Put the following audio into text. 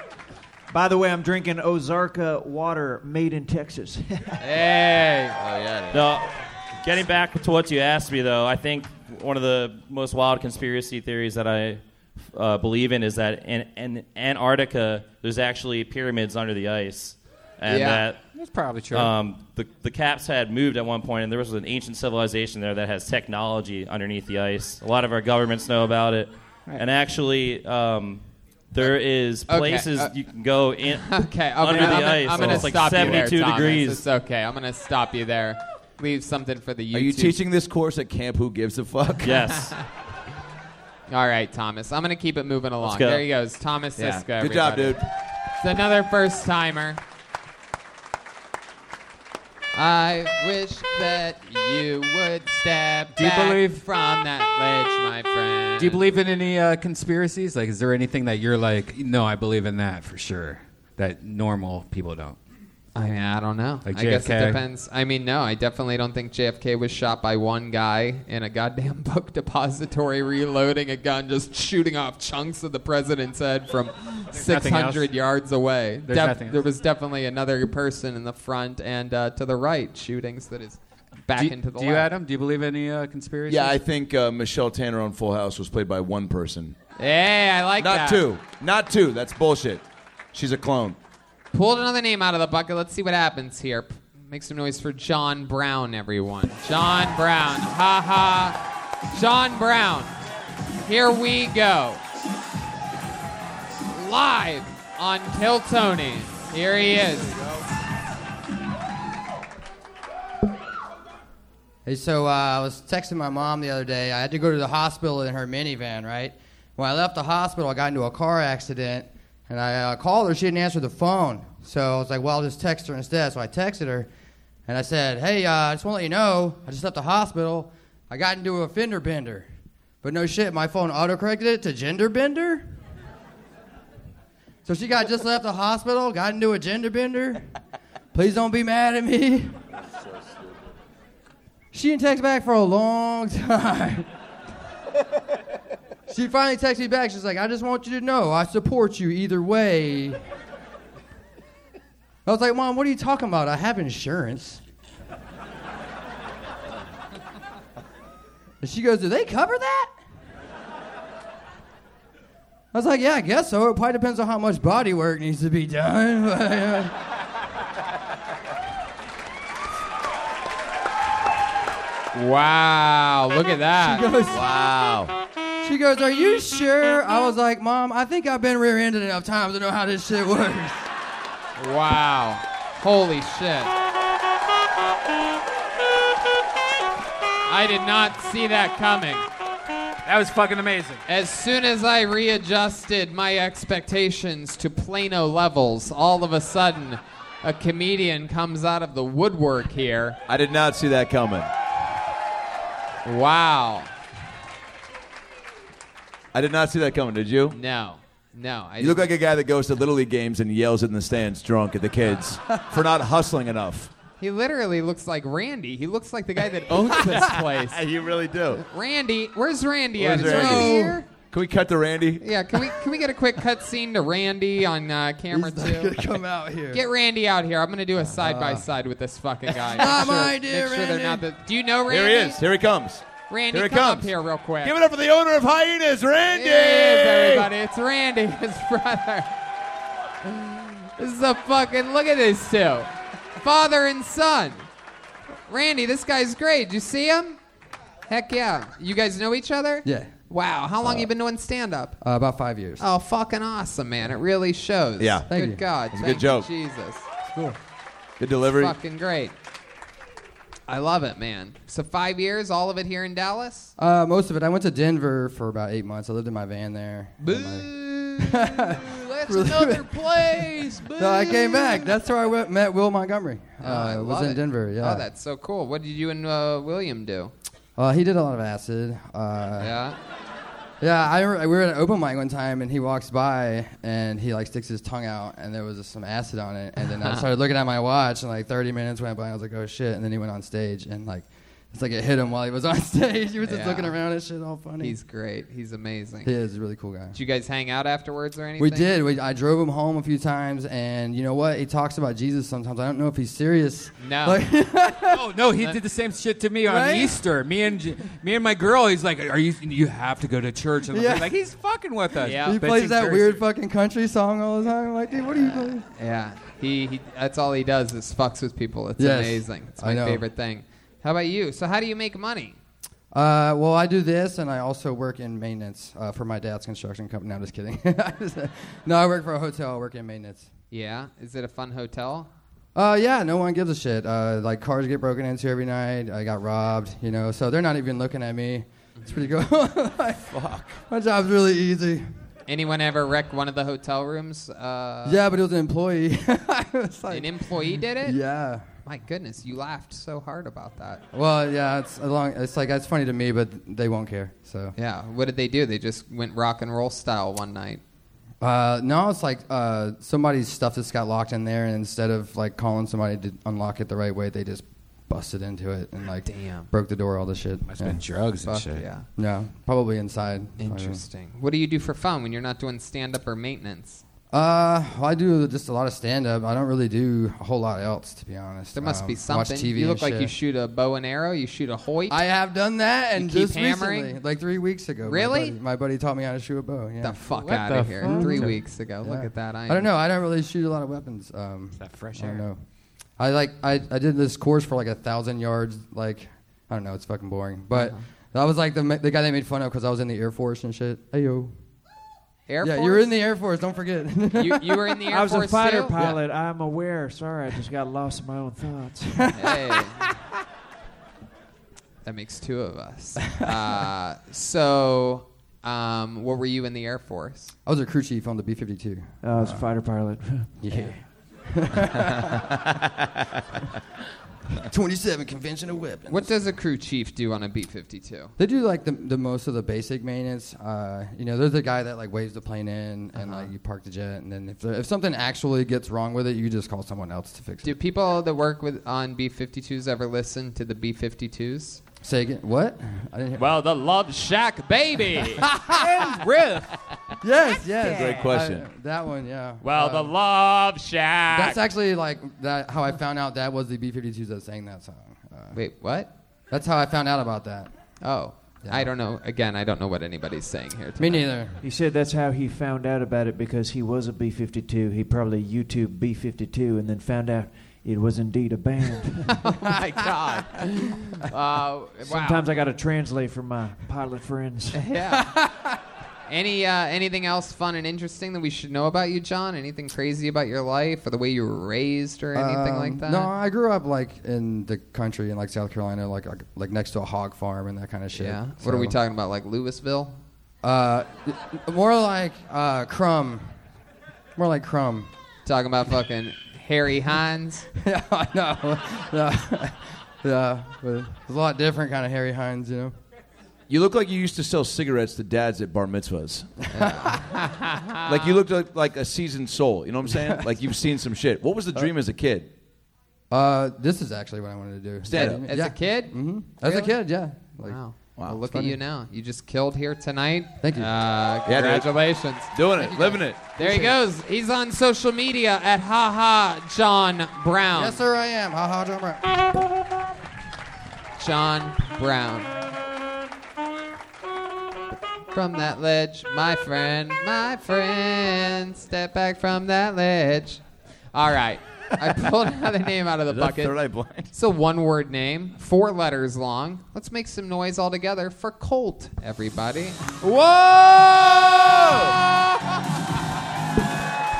By the way, I'm drinking Ozarka water made in Texas. hey. No. Getting back to what you asked me, though, I think one of the most wild conspiracy theories that I uh, believe in is that in, in Antarctica, there's actually pyramids under the ice, and Yeah. That's probably true. that um, the the caps had moved at one point, and there was an ancient civilization there that has technology underneath the ice. A lot of our governments know about it, and actually. Um, there is Okay, places uh, you can go in Okay, I'm under gonna, the I'm gonna- ice. I'm gonna it's like stop you 72 there, Thomas. degrees. It's okay. I'm gonna stop you there. Leave something for the YouTube. Are you teaching this course at camp? Who gives a fuck? Yes. All right, Thomas. I'm gonna keep it moving along. go. There he goes, Thomas Yeah. Siska. Good job, everybody. dude. It's another first timer. I wish that you would step Do you back believe- from that ledge, my friend. Do you believe in any uh, conspiracies? Like, is there anything that you're like, no, I believe in that for sure, that normal people don't? I mean, I don't know. Like I guess it JFK. depends. I mean, no, I definitely don't think JFK was shot by one guy in a goddamn book depository reloading a gun, just shooting off chunks of the president's head from nothing else. 600 yards away. There's nothing there was definitely another person in the front and uh, to the right, shootings that is back do, into the do left. you, Adam? Do you believe any uh, conspiracies? Yeah, I think uh, Michelle Tanner on Full House was played by one person. Yeah, I like that. Not two. Not two. That's bullshit. She's a clone. Pulled another name out of the bucket. Let's see what happens here. P- Make some noise for John Brown, everyone. John Brown. Ha ha. John Brown. Here we go. Live on Kill Tony. Here he is. Hey, so uh, I was texting my mom the other day. I had to go to the hospital in her minivan, right? When I left the hospital, I got into a car accident, and I uh, called her. She didn't answer the phone, so I was like, "Well, I'll just text her instead." So I texted her, and I said, "Hey, uh, I just want to let you know, I just left the hospital. I got into a fender bender, but no shit, my phone autocorrected it to gender bender." So she got just left the hospital, got into a gender bender. Please don't be mad at me. She didn't text back for a long time. she finally texted me back. She's like, I just want you to know I support you either way. I was like, Mom, what are you talking about? I have insurance. And she goes, Do they cover that? I was like, Yeah, I guess so. It probably depends on how much body work needs to be done. But, uh, Wow. Look at that. She goes- wow. She goes, Are you sure? I was like, Mom, I think I've been rear ended enough times to know how this shit works. Wow. Holy shit. I did not see that coming. That was fucking amazing. As soon as I readjusted my expectations to Plano levels, all of a sudden, a comedian comes out of the woodwork here. I did not see that coming. Wow. I did not see that coming. Did you? No, no. I You look like a guy that goes to little league games and yells in the stands drunk at the kids for not hustling enough. He literally looks like Randy. He looks like the guy that owns this place. you really do. Randy, where's Randy Where's at? Is Randy? Randy here? Can we cut to Randy? Yeah, can we can we get a quick cut scene to Randy on uh, camera He's not two? gonna come out here. Get Randy out here. I'm gonna Uh-huh. do a side by side with this fucking guy. Not Make sure- my idea, make sure they're Randy. not the- Do you know Randy? Here he is. Here he comes. Randy, here he come comes. up here real quick. Give it up for the owner of Hyenas, Randy. Here he is, everybody. It's Randy, his brother. This is a fucking look at these two, father and son. Randy, this guy's great. Do you see him? Heck yeah. You guys know each other? Yeah. Wow. How Uh, long you been doing stand up? Uh, about five years. Oh, fucking awesome, man. It really shows. Yeah. Thank Good you. God. It's a Thank good joke. You, Jesus. Cool. Good delivery. Fucking great. I love it, man. So five years, all of it here in Dallas. Uh, most of it. I went to Denver for about eight months. I lived in my van there. Boo! That's another place. Boo! No, I came back. That's where I went, met Will Montgomery. Oh, I Uh, was love in it. Denver. Yeah. Oh, that's so cool. What did you and uh, William do? Uh, he did a lot of acid. Uh, Yeah. Yeah, I remember, we were at an open mic one time, and he walks by, and he like sticks his tongue out, and there was just some acid on it. And then I started looking at my watch, and like 30 minutes went by, and I was like, oh shit. And then he went on stage, and like it's like it hit him while he was on stage. He was just Yeah. looking around and shit, all funny. He's great. He's amazing. he is a really cool guy. Did you guys hang out afterwards or anything? We did. We, I drove him home a few times, and you know what? He talks about Jesus sometimes. I don't know if he's serious. No. Like, Oh no, he did the same shit to me on Right? Easter. Me and J- me and my girl. He's like, "Are you? You have to go to church." And I'm Yeah. like, he's fucking with us. Yeah. he But plays it's that very weird serious. fucking country song all the time. I'm like, dude, what are you playing? Yeah. He, he. That's all he does is fucks with people. It's Yes. amazing. It's I my know. favorite thing. How about you? So how do you make money? Uh, well, I do this, and I also work in maintenance uh, for my dad's construction company. No, I'm just kidding. no, I work for a hotel. I work in maintenance. Yeah. Is it a fun hotel? Uh, yeah, no one gives a shit. Uh, like cars get broken into every night. I got robbed, you know. So they're not even looking at me. It's pretty cool. Like, My job's really easy. Anyone ever wreck one of the hotel rooms? Uh, yeah, but it was an employee. I was like, An employee did it? yeah. My goodness, you laughed so hard about that. Well, yeah, it's a long. It's like it's funny to me, but they won't care. So Yeah. What did they do? They just went rock and roll style one night. Uh, no, it's like uh, somebody's stuff just got locked in there, and instead of like calling somebody to unlock it the right way, they just busted into it and like Damn. broke the door, all this shit. Must have been drugs and Fuck shit. Yeah, no, probably inside. Interesting. What do you do for fun when you're not doing stand up or maintenance? Uh, well, I do just a lot of stand up. I don't really do a whole lot else, to be honest. There must Um, be something. Watch TV you and look like you shit. shoot a bow and arrow. You shoot a Hoyt. I have done that, and you just keep hammering. recently, like three weeks ago. my Really? buddy- My buddy, taught me how to shoot a bow. Yeah. The fuck What out the of here! fuck? Three Yeah. weeks ago. Look Yeah. at that. I don't know. I don't really shoot a lot of weapons. Um, that fresh I don't air. know. I like I, I did this course for like a thousand yards. Like I don't know. It's fucking boring. But Uh-huh. that was like the ma- the guy they made fun of because I was in the Air Force and shit. Hey yo. Air yeah, Force. you were in the Air Force. Don't forget. You, you were in the Air I was a Force fighter too? pilot. I'm aware. Sorry, I just got lost in my own thoughts. Hey. that makes two of us. Uh, so, um, what were you in the Air Force? I was a crew chief on the B fifty two. Uh, Uh, I was a fighter pilot. Yeah. 27 conventional weapons. What does a crew chief do on a B 52? They do like the, the most of the basic maintenance. Uh, you know, they're the guy that like waves the plane in and Uh-huh. like you park the jet, and then if there, if something actually gets wrong with it, you just call someone else to fix it. Do people that work with on B 52s ever listen to the B 52s? Say again, what? I didn't hear. Well, the Love Shack baby. Riff. Yes, yes. Great question. I- that one, yeah. Well, Uh, the Love Ah. Shack. that's actually like that. How I found out that was the B-52s that sang that song. Uh, Wait, what? that's how I found out about that. Oh, I don't know. Again, I don't know what anybody's saying here. Me Tonight. neither. He said that's how he found out about it because he was a B 52. He probably YouTube B 52 and then found out it was indeed a band. oh my God. Uh, wow. Sometimes I got to translate for my pilot friends. Yeah. Any uh, anything else fun and interesting that we should know about you, John? Anything crazy about your life or the way you were raised or anything like Um, that? No, I grew up like in the country in like South Carolina, like like, like next to a hog farm and that kind of shit. yeah. What are we So, talking about? Like Louisville? Uh, more like uh, crumb, more like crumb. Talking about fucking Harry Hines? yeah, I know. yeah, yeah, but it's a lot different kind of Harry Hines, you know. You look like you used to sell cigarettes to dads at bar mitzvahs. like you looked like, like a seasoned soul. You know what I'm saying? Like you've seen some shit. What was the dream as a kid? Uh, this is actually what I wanted to do. Stand up. As yeah. a kid? hmm As a Really? kid, yeah. wow. Like, Wow. Well, look Funny. at you now. You just killed here tonight. Thank you. Uh, Yeah, dude. congratulations. Doing it, living it. There he goes. He's on social media at haha John Brown. Yes, sir, I am. Ha ha, John Brown. John Brown. From that ledge, my friend, my friend, step back from that ledge. All right. I pulled another name out of the Is that bucket. Third Eye Blind. It's a one word name, four letters long. Let's make some noise all together for Colt, everybody.